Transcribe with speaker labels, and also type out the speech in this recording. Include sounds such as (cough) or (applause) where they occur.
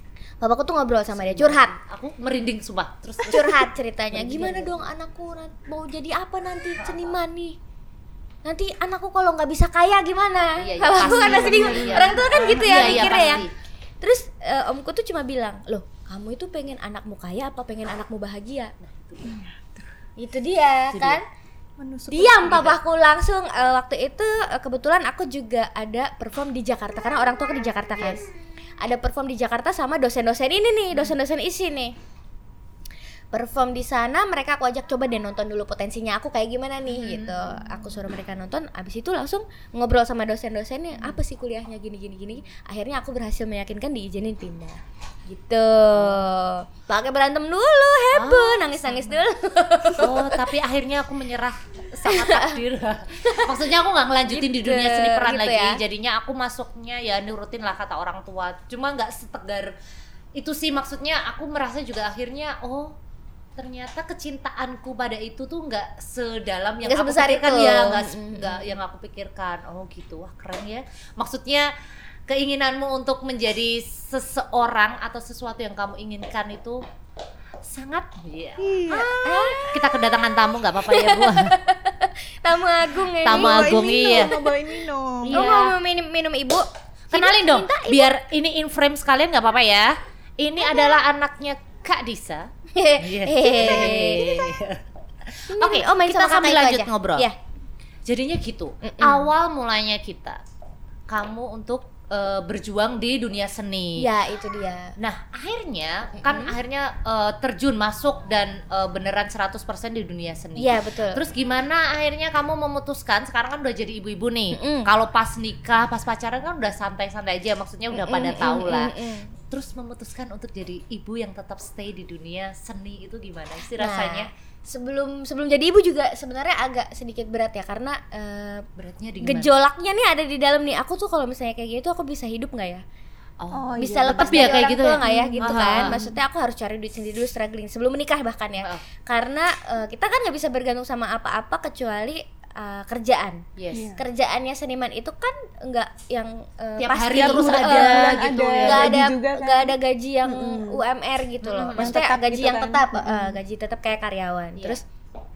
Speaker 1: papaku tuh ngobrol sama dia curhat
Speaker 2: Aku merinding sumpah. Terus terus.
Speaker 1: (laughs) curhat ceritanya gimana dong anakku na- mau jadi apa nanti seniman nih nanti anakku kalau nggak bisa kaya gimana
Speaker 2: Iya, iya,
Speaker 1: Kalau aku
Speaker 2: pasti.
Speaker 1: kan pasti bingung.
Speaker 2: Iya, iya.
Speaker 1: orang tua kan gitu ya
Speaker 2: Iya, iya,
Speaker 1: mikirnya ya
Speaker 2: pasti.
Speaker 1: terus eh, omku tuh cuma bilang loh kamu itu pengen anakmu kaya apa pengen anakmu bahagia nah, itu dia
Speaker 2: Itu dia.
Speaker 1: kan
Speaker 3: Menusuk
Speaker 1: diam papaku langsung eh, waktu itu eh, kebetulan aku juga ada perform di Jakarta karena orang tua aku di Jakarta kan ada perform di Jakarta sama dosen-dosen ini nih dosen-dosen isi nih perform di sana mereka aku ajak coba deh nonton dulu potensinya aku kayak gimana nih gitu aku suruh mereka nonton abis itu langsung ngobrol sama dosen-dosennya apa sih kuliahnya gini gini gini akhirnya aku berhasil meyakinkan diizinin pindah gitu pakai berantem dulu heboh nangis nangis dulu (laughs)
Speaker 2: Oh, tapi akhirnya aku menyerah sama takdir. Maksudnya aku nggak ngelanjutin di
Speaker 1: Gitu,
Speaker 2: dunia seni peran
Speaker 1: gitu
Speaker 2: lagi.
Speaker 1: ya.
Speaker 2: Jadinya aku masuknya ya nurutin lah kata orang tua. Cuma nggak setegar itu sih maksudnya aku merasa juga akhirnya oh ternyata kecintaanku pada itu tuh nggak sedalam yang
Speaker 1: Nggak
Speaker 2: aku
Speaker 1: sebesar
Speaker 2: pikirkan
Speaker 1: itu.
Speaker 2: ya nggak se-
Speaker 1: Mm-mm.
Speaker 2: nggak yang aku pikirkan oh gitu wah keren ya maksudnya keinginanmu untuk menjadi seseorang atau sesuatu yang kamu inginkan itu sangat ya
Speaker 3: Iya.
Speaker 2: kita kedatangan tamu nggak apa-apa ya bu
Speaker 1: (laughs) Tamu Agung ini.
Speaker 2: Tamu
Speaker 3: Bawain
Speaker 2: Agung,
Speaker 3: minum,
Speaker 2: iya.
Speaker 3: Bawain minum.
Speaker 1: Lu
Speaker 2: Iya.
Speaker 1: Oh, mau minum, minum ibu? Minum,
Speaker 2: kenalin dong
Speaker 1: minta Iya. ibu.
Speaker 2: biar ini in frame sekalian nggak apa-apa ya ini adalah anaknya kak Disa
Speaker 1: Iya. (laughs) Hehehe.
Speaker 2: Iya. oke
Speaker 1: oh main sama
Speaker 2: kita
Speaker 1: kakak
Speaker 2: sambil
Speaker 1: itu
Speaker 2: lanjut
Speaker 1: aja.
Speaker 2: ngobrol
Speaker 1: Iya.
Speaker 2: jadinya gitu
Speaker 1: Mm-mm.
Speaker 2: awal mulanya kita kamu untuk eh, berjuang di dunia seni
Speaker 1: Ya itu dia.
Speaker 2: Nah, akhirnya kan akhirnya eh, terjun masuk dan eh, beneran 100% di dunia seni.
Speaker 1: Iya betul.
Speaker 2: Terus gimana akhirnya kamu memutuskan sekarang kan udah jadi ibu-ibu nih.
Speaker 1: Mm-mm.
Speaker 2: Kalau pas nikah, pas pacaran kan udah santai-santai aja maksudnya udah pada
Speaker 1: Mm-mm,
Speaker 2: tahu lah.
Speaker 1: mm-mm, mm-mm.
Speaker 2: Terus memutuskan untuk jadi ibu yang tetap stay di dunia seni itu gimana sih
Speaker 1: Nah,
Speaker 2: rasanya?
Speaker 1: sebelum sebelum jadi ibu juga sebenarnya agak sedikit berat ya karena eh,
Speaker 2: Beratnya di gimana?
Speaker 1: gejolaknya nih ada di dalam nih. Aku tuh kalau misalnya kayak gitu aku bisa hidup nggak ya?
Speaker 2: Oh.
Speaker 3: Oh,
Speaker 1: bisa
Speaker 3: iya.
Speaker 1: lepas
Speaker 2: Tetep ya
Speaker 1: dari
Speaker 2: kayak
Speaker 1: orang
Speaker 2: gitu
Speaker 1: tua
Speaker 2: ya?
Speaker 1: nggak ya gitu
Speaker 2: Hmm.
Speaker 1: kan
Speaker 2: Ah.
Speaker 1: maksudnya aku harus cari duit sendiri dulu struggling sebelum menikah bahkan ya
Speaker 2: Ah.
Speaker 1: karena eh, kita kan nggak bisa bergantung sama apa-apa kecuali eh, kerjaan
Speaker 2: Yes.
Speaker 3: Iya.
Speaker 1: kerjaannya seniman itu kan nggak yang eh,
Speaker 2: Tiap
Speaker 1: pasti
Speaker 2: hari
Speaker 1: yang
Speaker 2: terus
Speaker 1: bulan-
Speaker 2: ada
Speaker 1: eh,
Speaker 3: bulan
Speaker 2: gitu
Speaker 3: ada,
Speaker 1: nggak
Speaker 2: ya.
Speaker 1: ada
Speaker 3: gaji juga kan.
Speaker 1: nggak ada gaji yang
Speaker 3: Mm-mm.
Speaker 1: UMR gitu loh
Speaker 2: Mm-mm, yang
Speaker 1: maksudnya
Speaker 3: tetap
Speaker 1: gaji
Speaker 3: gitu
Speaker 1: yang
Speaker 3: kan.
Speaker 1: tetap eh,
Speaker 3: Mm-mm.
Speaker 1: gaji tetap kayak karyawan
Speaker 2: Iya.
Speaker 1: terus